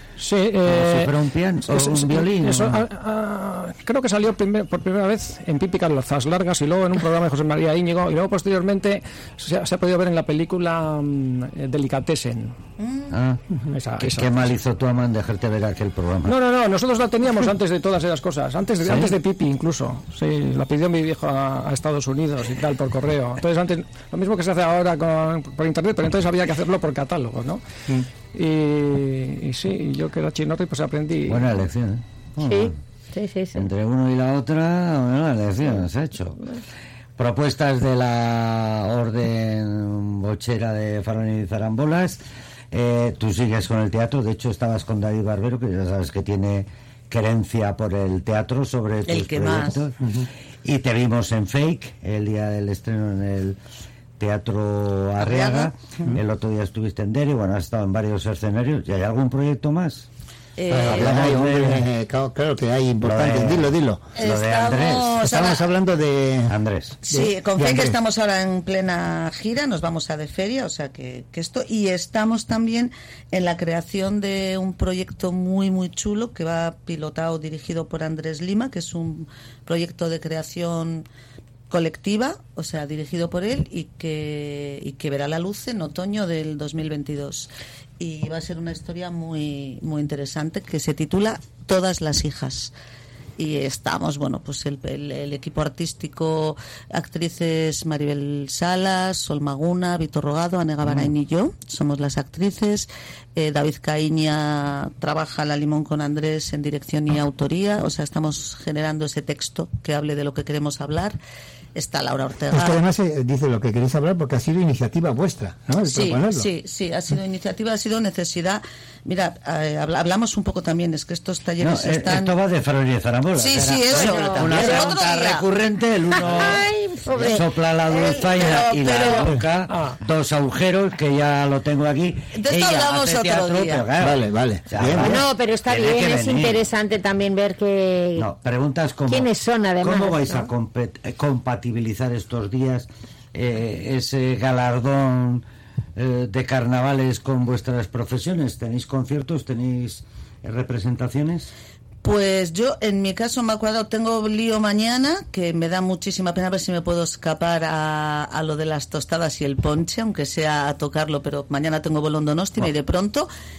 Sí, como eh, si fuera un piano es- o es- un violín. eso, ¿no? ah, ah, creo que salió primer- por primera vez en Pípicas Lazas Largas y luego en un programa de José María Íñigo y luego posteriormente se ha, se ha podido ver en la película mm, eh, Delicatessen. Ah, Esa- qué, esa- qué mal hizo tu ama en dejarte ver aquel programa. No, no, no, nosotros la teníamos antes de todas esas cosas, antes de, ¿Sí? antes de Pipi incluso. Sí, la pidió mi viejo a, a Estados Unidos y tal por correo. Entonces antes, lo mismo que se hace ahora con, por internet, pero entonces había que hacerlo por catálogo, ¿no? Mm. Y, y sí, yo que era chinorri pues aprendí. Buena elección, ¿eh? Sí, sí, sí. sí. Entre uno y la otra, bueno, elecciones, hecho. Propuestas de la orden bochera de Farón y Zarambolas. Eh, tú sigues con el teatro, de hecho estabas con David Barbero, que ya sabes que tiene querencia por el teatro sobre El tus que más. proyectos. Y te vimos en Fake, el día del estreno en el Teatro Arriaga. El otro día estuviste en Derry, bueno, has estado en varios escenarios. ¿Y hay algún proyecto más? Eh, Pues hablamos Ay, de- hombre, eh, claro, claro que hay importante. Lo de- Dilo, dilo. Lo de Andrés. Estamos Estamos ahora- hablando de. Andrés. Sí, de- con de fe que Andrés. estamos ahora en plena gira, nos vamos a de feria, o sea que, que esto. Y estamos también en la creación de un proyecto muy, muy chulo que va pilotado, dirigido por Andrés Lima, que es un proyecto de creación colectiva, o sea, dirigido por él y que, y que verá la luz en otoño del 2022. Y va a ser una historia muy, muy interesante que se titula Todas las hijas y estamos, bueno, pues el, el- el equipo artístico, actrices Maribel Salas, Sol Maguna, Vitor Rogado, Anega Mm. Barain y yo, somos las actrices. Eh, David Caíña trabaja la limón con Andrés en dirección y autoría, o sea, estamos generando ese texto que hable de lo que queremos hablar. Está Laura Ortega. Es que además eh, dice lo que queréis hablar porque ha sido iniciativa vuestra, ¿no? El Sí, proponerlo. sí, sí, ha sido iniciativa, ha sido necesidad. Mira, eh, habla- hablamos un poco también, es que estos No, talleres eh, están... esto va de Farol y Zarambola. Sí, Era- sí, eso. Bueno, Pero Una otro pregunta día. Eh, recurrente, el uno Ay, pobre. sopla la dulzaina pero- y la pero- Ah. boca, dos agujeros que ya lo tengo aquí. De esto hablamos hace otro teatro, día. pero claro, Vale, vale. o sea, Bien, vamos, No, pero está tiene bien, que es venir. interesante también ver que... No, preguntas como ¿Quiénes son, además, ¿Cómo vais no? a compet- eh, compatibilizar estos días eh, ese galardón eh, de carnavales con vuestras profesiones? ¿Tenéis conciertos? ¿Tenéis eh, representaciones? Pues yo, en mi caso, me ha cuadrado. Tengo lío mañana, que me da muchísima pena a ver si me puedo escapar a, a lo de las Ah. tostadas y el ponche, aunque sea a tocarlo, pero mañana tengo bolón donosti, me iré pronto.